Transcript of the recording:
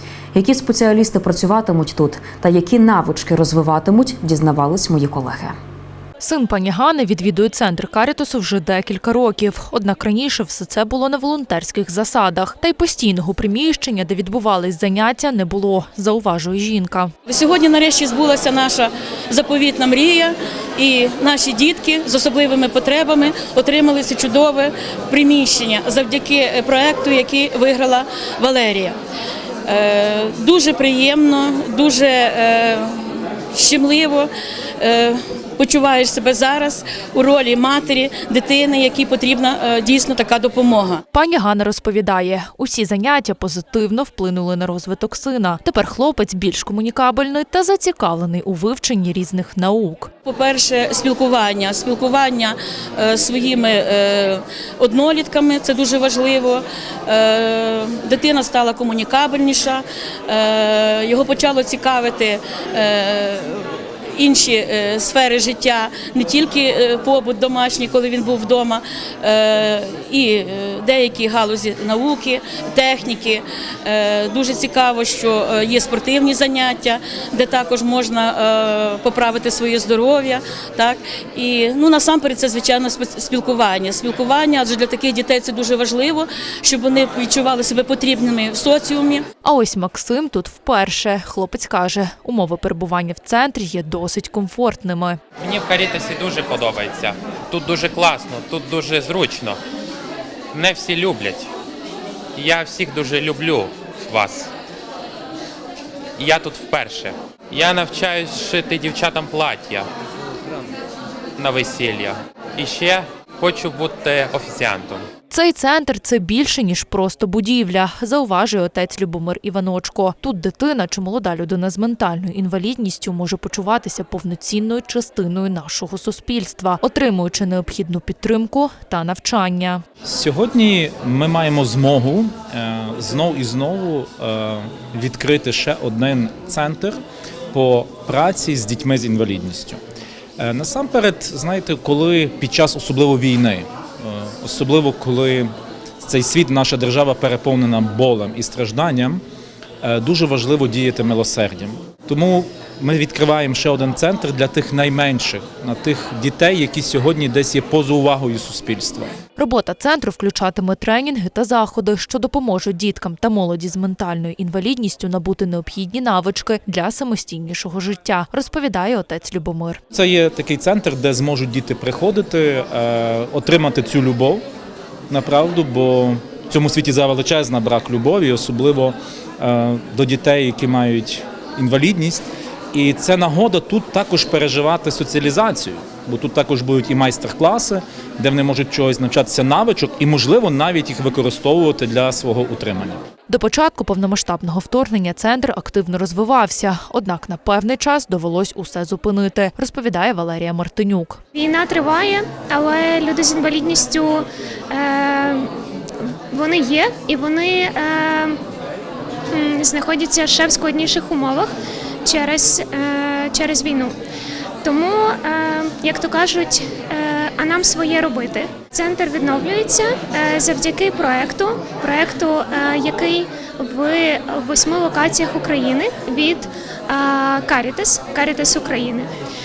Які спеціалісти працюватимуть тут та які навички розвиватимуть, дізнавались мої колеги. Син пані Гани відвідує центр Карітусу вже декілька років. Однак раніше все це було на волонтерських засадах. Та й постійного приміщення, де відбувались заняття, не було, зауважує жінка. Сьогодні нарешті збулася наша заповітна мрія, і наші дітки з особливими потребами отримали це чудове приміщення завдяки проекту, який виграла Валерія. Е, Дуже приємно, дуже е, щемливо. Е, Почуваєш себе зараз у ролі матері, дитини, якій потрібна е, дійсно така допомога. Пані Ганна розповідає, усі заняття позитивно вплинули на розвиток сина. Тепер хлопець більш комунікабельний та зацікавлений у вивченні різних наук. По-перше, спілкування, спілкування е, своїми однолітками це дуже важливо. Дитина стала комунікабельніша, його почало цікавити. Інші е, сфери життя, не тільки е, побут домашній, коли він був вдома, е, і деякі галузі науки, техніки. Дуже цікаво, що є спортивні заняття, де також можна поправити своє здоров'я. Так і ну насамперед це звичайно спілкування. Спілкування, адже для таких дітей це дуже важливо, щоб вони відчували себе потрібними в соціумі. А ось Максим тут вперше. Хлопець каже, умови перебування в центрі є досить комфортними. Мені в Карітасі дуже подобається. Тут дуже класно, тут дуже зручно. Не всі люблять. Я всіх дуже люблю вас. Я тут вперше. Я навчаюсь шити дівчатам плаття на весілля. І ще хочу бути офіціантом. Цей центр це більше ніж просто будівля, зауважує отець Любомир Іваночко. Тут дитина чи молода людина з ментальною інвалідністю може почуватися повноцінною частиною нашого суспільства, отримуючи необхідну підтримку та навчання. Сьогодні ми маємо змогу е, знов і знову е, відкрити ще один центр по праці з дітьми з інвалідністю. Е, Насамперед, знаєте, коли під час особливо війни, е, особливо коли цей світ, наша держава переповнена болем і стражданням, е, дуже важливо діяти милосердям. Тому ми відкриваємо ще один центр для тих найменших, на тих дітей, які сьогодні десь є поза увагою суспільства. Робота центру включатиме тренінги та заходи, що допоможуть діткам та молоді з ментальною інвалідністю набути необхідні навички для самостійнішого життя, розповідає отець Любомир. Це є такий центр, де зможуть діти приходити, е, отримати цю любов направду, бо в цьому світі зараз величезна брак любові, особливо е, до дітей, які мають інвалідність. І це нагода тут також переживати соціалізацію, бо тут також будуть і майстер-класи, де вони можуть чогось навчатися навичок, і можливо навіть їх використовувати для свого утримання. До початку повномасштабного вторгнення центр активно розвивався, однак на певний час довелось усе зупинити, розповідає Валерія Мартинюк. Війна триває, але люди з інвалідністю е, вони є і вони е, знаходяться ще в складніших умовах через, е, через війну. Тому, е, як то кажуть, е, а нам своє робити. Центр відновлюється завдяки проекту, проекту, який в восьми локаціях України від Caritas, Caritas України.